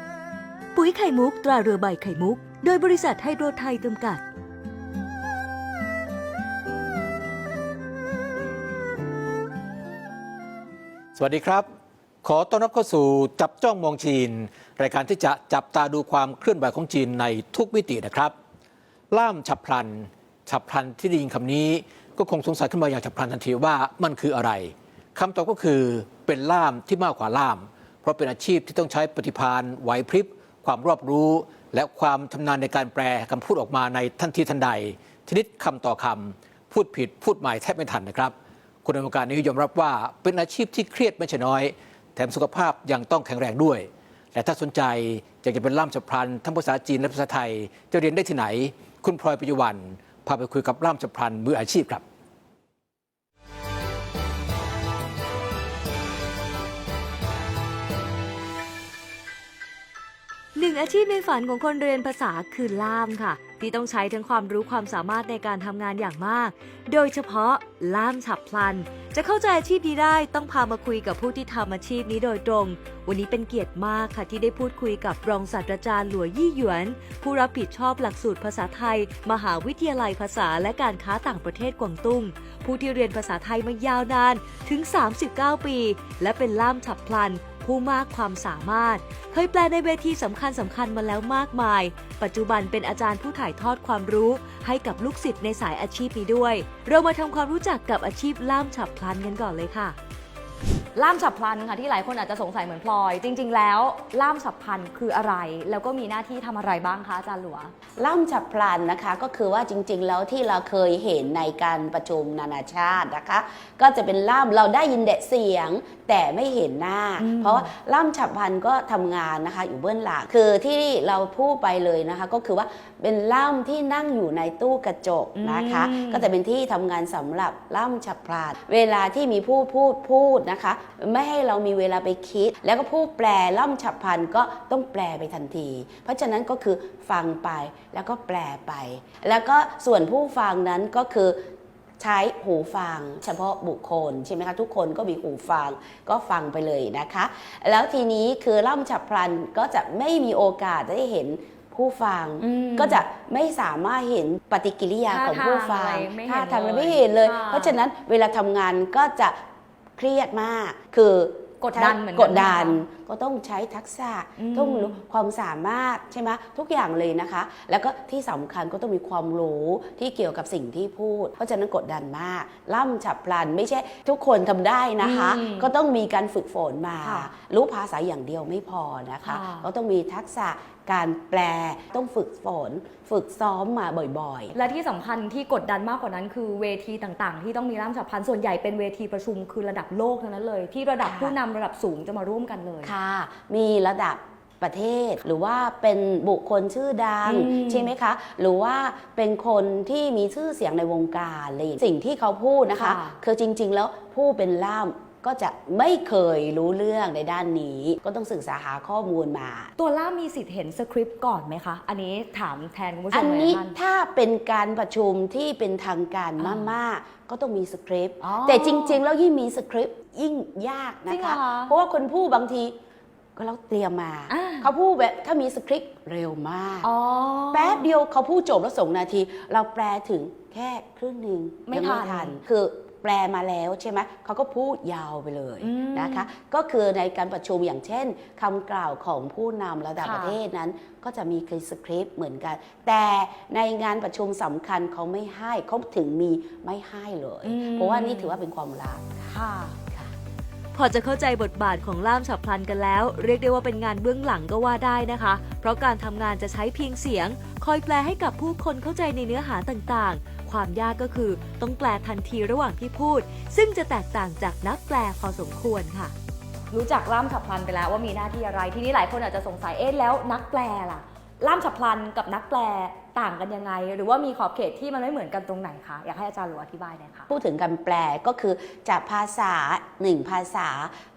ปุ๋ยไข่มุกตราเรือใบไข่มุก โดยบริษัทไฮโดรไทยจำกัด สวัสดีครับ ขอต้อนรับเข้าสู่จับจ้องมองจีน รายการที่จะจับตาดูความเคลื่อนไหวของจีนในทุกมิตินะครับ ล่ามฉับพลัน ฉับพลันที่ได้ยินคำนี้ก็คงสงสัยขึ้นมาอย่างฉับพลันทันทีว่ามันคืออะไรคำตอบก็คือเป็นล่ามที่มากกว่าล่าม เพราะเป็นอาชีพที่ต้องใช้ปฏิภาณไหวพริบ ความรอบรู้ และความชำนาญในการแปลคำพูดออกมาในทันทีทันใด ชนิดคำต่อคำพูดผิดพูดใหม่แทบไม่ทันนะครับ คนในวงการนี้ยอมรับว่าเป็นอาชีพที่เครียดไม่ใช่น้อย แถมสุขภาพยังต้องแข็งแรงด้วยและถ้าสนใจอยากจะเป็นล่ามฉับพลันทั้งภาษาจีนและภาษาไทย จะเรียนได้ที่ไหน คุณพลอยปิยวันพาไปคุยกับล่ามฉับพลันมืออาชีพครับ หนึ่งอาชีพในฝันของคนเรียนภาษาคือล่ามค่ะ ที่ต้องใช้ทั้งความรู้ความสามารถในการทำงานอย่างมาก โดยเฉพาะล่ามฉับพลัน จะเข้าใจอาชีพนี้ได้ต้องพามาคุยกับผู้ที่ทำอาชีพนี้โดยตรง วันนี้เป็นเกียรติมากค่ะที่ได้พูดคุยกับรองศาสตราจารย์หลัวยี่หยวน ผู้รับผิดชอบหลักสูตรภาษาไทย มหาวิทยาลัยภาษาและการค้าต่างประเทศกวางตุ้ง ผู้ที่เรียนภาษาไทยมายาวนานถึง 39 ปี และเป็นล่ามฉับพลัน ผู้มากความสามารถ เคยแปลในเวทีสำคัญสำคัญๆมาแล้วมากมาย ปัจจุบันเป็นอาจารย์ผู้ถ่ายทอดความรู้ ให้กับลูกศิษย์ในสายอาชีพนี้ด้วย เรามาทำความรู้จักกับอาชีพล่ามฉับพลันกันก่อนเลยค่ะ ล่ามฉับพลันค่ะที่หลายคนอาจจะสงสัยเหมือนพลอย จริง ๆ แล้วล่ามฉับพลันคืออะไร แล้วก็มีหน้าที่ทำอะไรบ้างคะอาจารย์หลัว ล่ำฉับพลันนะคะก็คือว่าจริงๆ แล้วที่เราเคยเห็นในการประชุมนานาชาตินะคะ ก็จะเป็นล่ามเราได้ยินแต่เสียง แต่ไม่เห็นหน้า อืม เพราะว่าล่ำฉับพลันก็ทำงานนะคะ อยู่เบื้องหลังคือที่เราพูดไปเลยนะคะ ก็คือว่าเป็นล่ำที่นั่งอยู่ในตู้กระจกนะคะ อืม ก็จะเป็นที่ทำงานสำหรับล่ำฉับพลันเวลาที่มีผู้พูดพูดนะคะไม่ให้เรามีเวลาไปคิด แล้วก็ผู้แปลล่ำฉับพลันก็ต้องแปลไปทันที เพราะฉะนั้นก็คือฟังไปแล้วก็แปลไป แล้วก็ส่วนผู้ฟังนั้นก็คือใช้หูฟังเฉพาะบุคคลใช่ไหมคะทุกคนก็มีหูฟังก็ฟังไปเลยนะคะ แล้วทีนี้คือล่ำฉับพลันก็จะไม่มีโอกาสได้เห็นผู้ฟังอืมก็จะไม่สามารถเห็นปฏิกิริยาของผู้ฟังท่าทางอะไรไม่เห็นท่าทางอะไรเลยไม่เห็นเลยค่ะเพราะฉะนั้นเวลาทำงานก็จะ เครียดมาก คือกดดันเหมือนกันกดดัน ก็ต้องใช้ทักษะอืมต้องรู้ความสามารถใช่ไหมทุกอย่างเลยนะคะ แล้วก็ที่สำคัญก็ต้องมีความรู้ที่เกี่ยวกับสิ่งที่พูด เพราะฉะนั้นกดดันมาก ล่ำฉับพลัน ไม่ใช่ทุกคนทำได้นะคะอืมก็ต้องมีการฝึกฝนมาค่ะรู้ภาษาอย่างเดียวไม่พอนะคะค่ะก็ต้องมีทักษะการแปลต้องฝึกฝน ฝึกซ้อมมาบ่อยๆ และที่สำคัญที่กดดันมากกว่านั้น คือเวทีต่างๆ ที่ต้องมีล่ามฉับพลันส่วนใหญ่เป็นเวทีประชุมคือระดับโลกทั้งนั้นเลย ที่ระดับค่ะผู้นำระดับสูงจะมาร่วมกันเลยค่ะมีระดับประเทศ หรือว่าเป็นบุคคลชื่อดังอืมใช่ไหมคะ หรือว่าเป็นคนที่มีชื่อเสียงในวงการอะไรอย่างสิ่งที่เขาพูดนะคะค่ะคือจริง ๆ แล้วผู้เป็นล่ามก็จะไม่เคยรู้เรื่องในด้านนี้ ก็ต้องศึกษาหาข้อมูลมา ตัวล่ามมีสิทธิ์เห็นสคริปต์ก่อนไหมคะ อันนี้ถามแทนคุณผู้ชอัมนเลยนี้ท่านถ้าเป็นการประชุมที่เป็นทางการอ่ามากๆก็ต้องมีสคริปต์อ๋อแต่จริง ๆ แล้วยิ่งมีสคริปต์ยิ่งยากจรินะงเหรอคะคะ เพราะว่าคนพูดบางที ก็เราเตรียมมา อ่า เขาพูดแบบถ้ามีสคริปต์เร็วมาก อ๋อ แป๊บเดียวเขาพูดจบแล้วส่งนาที เราแปลถึงแค่ครึ่งหนึ่งไม่ยังทันคือแปลมาแล้วใช่ไหมเขาก็พูดยาวไปเลยอืมนะคะ ก็คือในการประชุมอย่างเช่นคำกล่าวของผู้นำระดับค่ะ ประเทศนั้น ก็จะมีสคริปต์เหมือนกัน แต่ในงานประชุมสำคัญเขาไม่ให้เขาถึงมีไม่ให้เลย อืมเพราะว่านี่ถือว่าเป็นความลับ ค่ะ พอจะเข้าใจบทบาทของล่ามฉับพลันกันแล้ว เรียกได้ว่าเป็นงานเบื้องหลังก็ว่าได้นะคะ เพราะการทำงานจะใช้เพียงเสียง คอยแปลให้กับผู้คนเข้าใจในเนื้อหาต่างๆ ความยากก็คือต้องแปลทันทีระหว่างที่พูด ซึ่งจะแตกต่างจากนักแปลพอสมควรค่ะ รู้จักล่ามฉับพลันไปแล้วว่ามีหน้าที่อะไร ทีนี้หลายคนอาจจะสงสัยเอ๊ะแล้วนักแปลล่ะล่ามฉับพลันกับนักแปล ต่างกันยังไง หรือว่ามีขอบเขตที่มันไม่เหมือนกันตรงไหนคะ อยากให้อาจารย์หลวงอธิบายหน่อยค่ะ พูดถึงการแปลก็คือจากภาษาหนึ่งภาษา